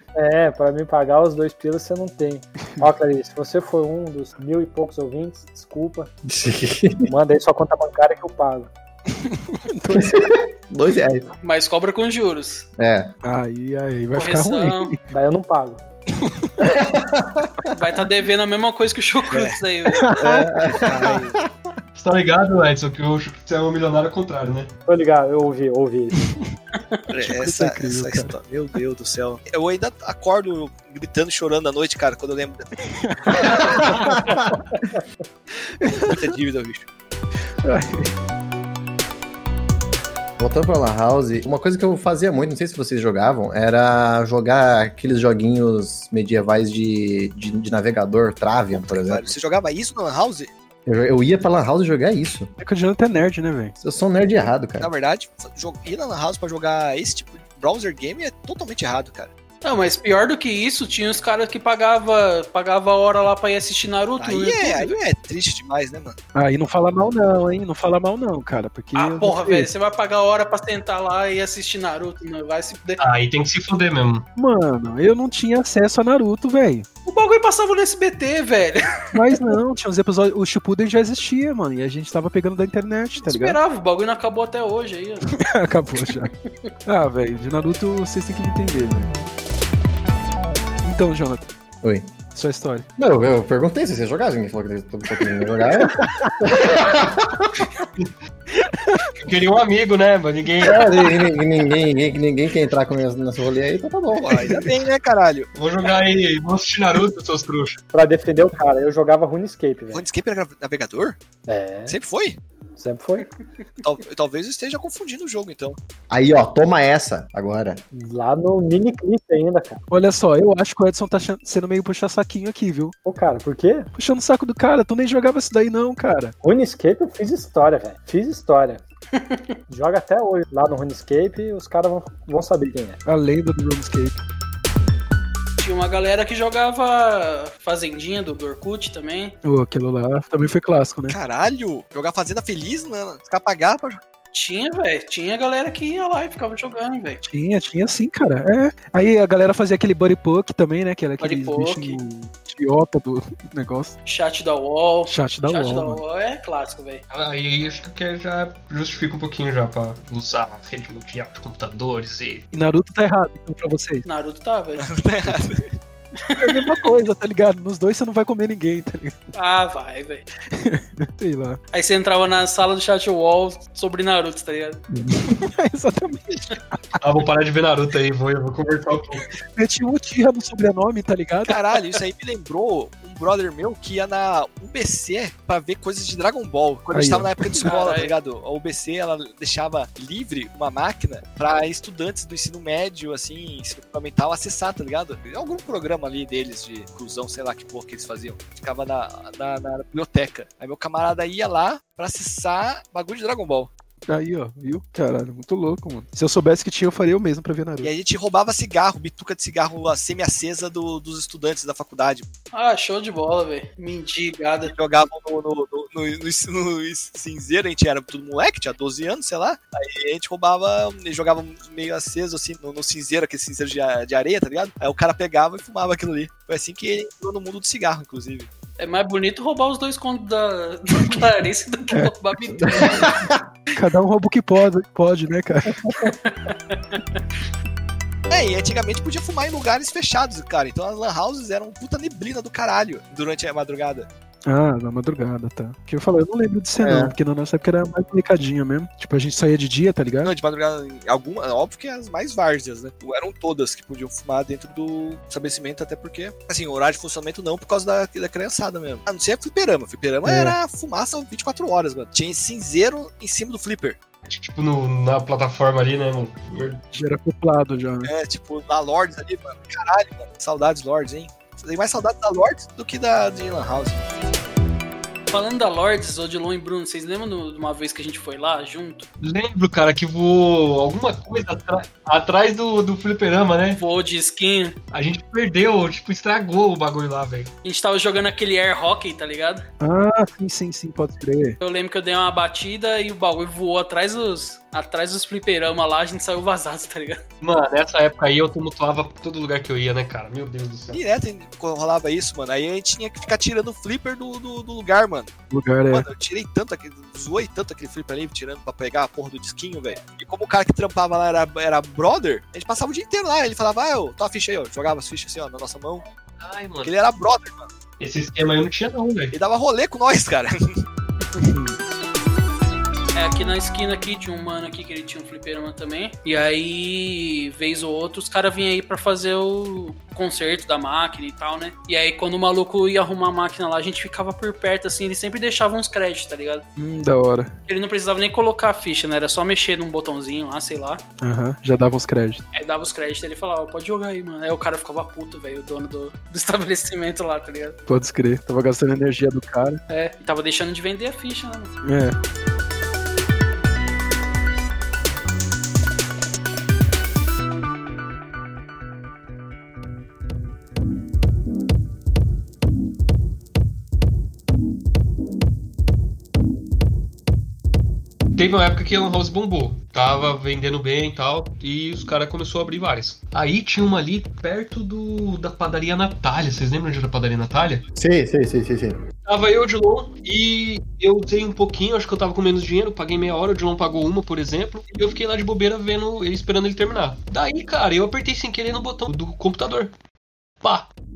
É, pra me pagar os dois pilas você não tem. Ó, Clarice, se você foi um dos mil e poucos ouvintes, desculpa. Manda aí sua conta bancária que eu pago. Dois reais. Mas cobra com juros. É. Aí, aí, vai ficar ruim. Correção. Daí eu não pago. Vai tá devendo a mesma coisa que o É. Chocruz aí, velho. Você tá ligado, Edson, que o você é um milionário ao contrário, né? Tô ligado, eu ouvi, ouvi. isso. É, Essa, é incrível, essa cara. história. Meu Deus do céu. Eu ainda acordo gritando, chorando à noite, cara, quando eu lembro. Muita dívida, bicho. Voltando pra Lan House, uma coisa que eu fazia muito, não sei se vocês jogavam, era jogar aqueles joguinhos medievais de, de, de navegador, Travian, por exemplo. Você jogava isso na Lan House? Eu, eu ia pra Lan House jogar isso. É que o Jonathan é nerd, né, velho? Eu sou um nerd errado, cara. Na verdade, jo- ir na Lan House pra jogar esse tipo de browser game é totalmente errado, cara. Não, mas pior do que isso, tinha os caras que pagava, pagava hora lá pra ir assistir Naruto né? no Aí é, aí YouTube. é triste demais, né, mano? Aí não fala mal não, hein? Não fala mal não, cara, porque... eu Ah, não porra, sei. velho, você vai pagar hora pra sentar lá e assistir Naruto, não vai se fuder. Aí tem que se fuder mesmo. Mano, eu não tinha acesso a Naruto, velho. O bagulho passava no SBT, Tá velho. Mas não, tinha uns episódios... O Shippuden já existia, mano, e a gente tava pegando da internet, tá ligado? Esperava, o bagulho não acabou até hoje aí, ó. Acabou já. Ah, velho, de Naruto vocês têm que me entender, velho. Então, Jonathan. Oi. Sua história. Não, eu, eu perguntei se vocês jogavam, ninguém falou que todo mundo queria jogar. Eu queria um amigo, né, mano? Ninguém. É, ninguém, ninguém, ninguém, ninguém quer entrar com nessa nessa rolê aí, então tá bom. Pô, ainda bem, né, caralho? Vou jogar aí, vou assistir Naruto, seus trouxas. Pra defender o cara, eu jogava RuneScape, velho. RuneScape era navegador? É, Sempre foi? sempre foi. Tal- talvez eu esteja confundindo o jogo, então. Aí, ó, toma essa agora. Lá no mini clip ainda, cara. Olha só, eu acho que o Edson tá chan- sendo meio puxar saquinho aqui, viu? Pô, cara, por quê? Puxando o saco do cara, tu nem jogava isso daí não, cara. RuneScape eu fiz história, velho. Fiz história. Joga até hoje lá no RuneScape, os caras vão, vão saber quem é. A lenda do RuneScape. Tinha uma galera que jogava Fazendinha do do Orkut também. Ô, aquilo lá também foi clássico, né? Caralho, jogar Fazenda Feliz, né? Os caras pagavam pra jogar. Tinha, velho. Tinha galera que ia lá e ficava jogando, velho. Tinha, tinha sim, cara. É. Aí a galera fazia aquele buddy poke também, né? Que era aquele Buddy poke. bichinho idiota do negócio. Chat da UOL. Chat da Chat UOL, da mano. UOL é clássico, velho. Aí acho Ah, que já justifica um pouquinho já pra usar a rede mundial de computadores e. E Naruto tá errado, então, pra vocês. Naruto tá, velho. É a mesma coisa, tá ligado? Nos dois você não vai comer ninguém, tá ligado? Ah, vai, velho. Sei lá. Aí você entrava na sala do chat wall sobre Naruto, tá ligado? É, exatamente. Ah, vou parar de ver Naruto aí, vou, eu vou conversar um pouco. Meti um tira no sobrenome, tá ligado? Caralho, isso aí me lembrou um brother meu que ia na UBC pra ver coisas de Dragon Ball. Quando a Aí, gente tava ó. na época de escola, tá Caralho. ligado? A UBC, ela deixava livre uma máquina pra estudantes do ensino médio, assim, ensino fundamental, acessar, tá ligado? Algum programa ali deles de inclusão, sei lá que porra que eles faziam. Ficava na, na, na biblioteca. Aí meu camarada ia lá pra acessar bagulho de Dragon Ball. Aí, ó, viu? Caralho, muito louco, mano. Se eu soubesse que tinha, eu faria eu mesmo pra ver Naruto. E aí a gente roubava cigarro, bituca de cigarro a semi-acesa do- dos estudantes da faculdade. Ah, show de bola, velho. Mendigada. jogavam no, no, no, no- no- no cinzeiro, a gente era tudo moleque, tinha 12 anos, sei lá. Aí a gente roubava, e jogava meio aceso assim no, no cinzeiro, aquele cinzeiro de, a- de areia, tá ligado? Aí o cara pegava e fumava aquilo ali. Foi assim que ele entrou no mundo do cigarro, inclusive. É mais bonito roubar os dois contos da, da Clarice do que roubar Bitcoin. Cada um rouba o que pode, pode, né, cara? É, e antigamente podia fumar em lugares fechados, cara. Então as lan houses eram puta neblina do caralho durante a madrugada. Ah, na madrugada, tá. Que eu falei, eu não lembro disso, não. Porque na nossa época era mais delicadinha mesmo. Tipo, a gente saía de dia, tá ligado? Não, de madrugada, alguma, óbvio que as mais várzeas, né? Não Eram todas que podiam fumar dentro do estabelecimento, até porque, assim, o horário de funcionamento não, por causa da, da criançada mesmo. A não ser fliperama. Fliperama É. era fumaça 24 horas, mano. Tinha cinzeiro em cima do flipper. Tipo, no- na plataforma ali, né, mano? Já era acoplado já, né? É, tipo, na Lords ali, mano. Caralho, mano. Saudades Lords, hein? Tem mais saudades da Lords do que da de Lan House. Falando da Lords, Odilon e Bruno, vocês lembram do- de uma vez que a gente foi lá junto? Lembro, cara, que voou alguma coisa atra- atrás do, do fliperama, né? Voo de skin. A gente perdeu, tipo, estragou o bagulho lá, velho. A gente tava jogando aquele air hockey, tá ligado? Ah, sim, sim, sim, pode crer. Eu lembro que eu dei uma batida e o bagulho voou atrás dos, atrás dos fliperama lá, a gente saiu vazado, tá ligado? Mano, nessa época aí eu tumultuava todo lugar que eu ia, né, cara? Meu Deus do céu. Direto né, rolava isso, mano. Aí a gente tinha que ficar tirando o flipper do- do, do lugar, mano. O lugar é. Mano, eu tirei tanto aquele. Zoei tanto aquele flip ali, tirando pra pegar a porra do disquinho, velho. E como o cara que trampava lá era, era brother, a gente passava o dia inteiro lá. Ele falava, ah, eu, tua ficha aí, ó. Jogava as fichas assim, ó, na nossa mão. Ai, mano. Porque ele era brother, mano. Esse esquema aí eu não tinha, não, velho. Ele dava rolê com nós, cara. É aqui na esquina aqui tinha um mano aqui que ele tinha um fliperama também. E aí, vez ou outra, os caras vinham aí pra fazer o conserto da máquina e tal, né? E aí, quando o maluco ia arrumar a máquina lá, a gente ficava por perto, assim, ele sempre deixava uns créditos, tá ligado? Hum, da hora. Ele não precisava nem colocar a ficha, né? Era só mexer num botãozinho lá, sei lá. Aham, já dava uns créditos. Aí dava os créditos, ele falava, pode jogar aí, mano. Aí o cara ficava puto, velho, o dono do, do estabelecimento lá, tá ligado? Pode crer. Tava gastando a energia do cara. É, e tava deixando de vender a ficha, né? mano? É. Teve uma época que a Lan House bombou. Tava vendendo bem e tal. E os caras começaram a abrir várias. Aí tinha uma ali perto do da padaria Natália. Vocês lembram onde era a padaria Natália? Sei, sei, sei, sei, sei. Tava eu de Long e eu usei um pouquinho, acho que eu tava com menos dinheiro, paguei meia hora, o Dilon pagou uma, por exemplo, e eu fiquei lá de bobeira vendo ele esperando ele terminar. Daí, cara, eu apertei sem querer no botão do computador. Pá!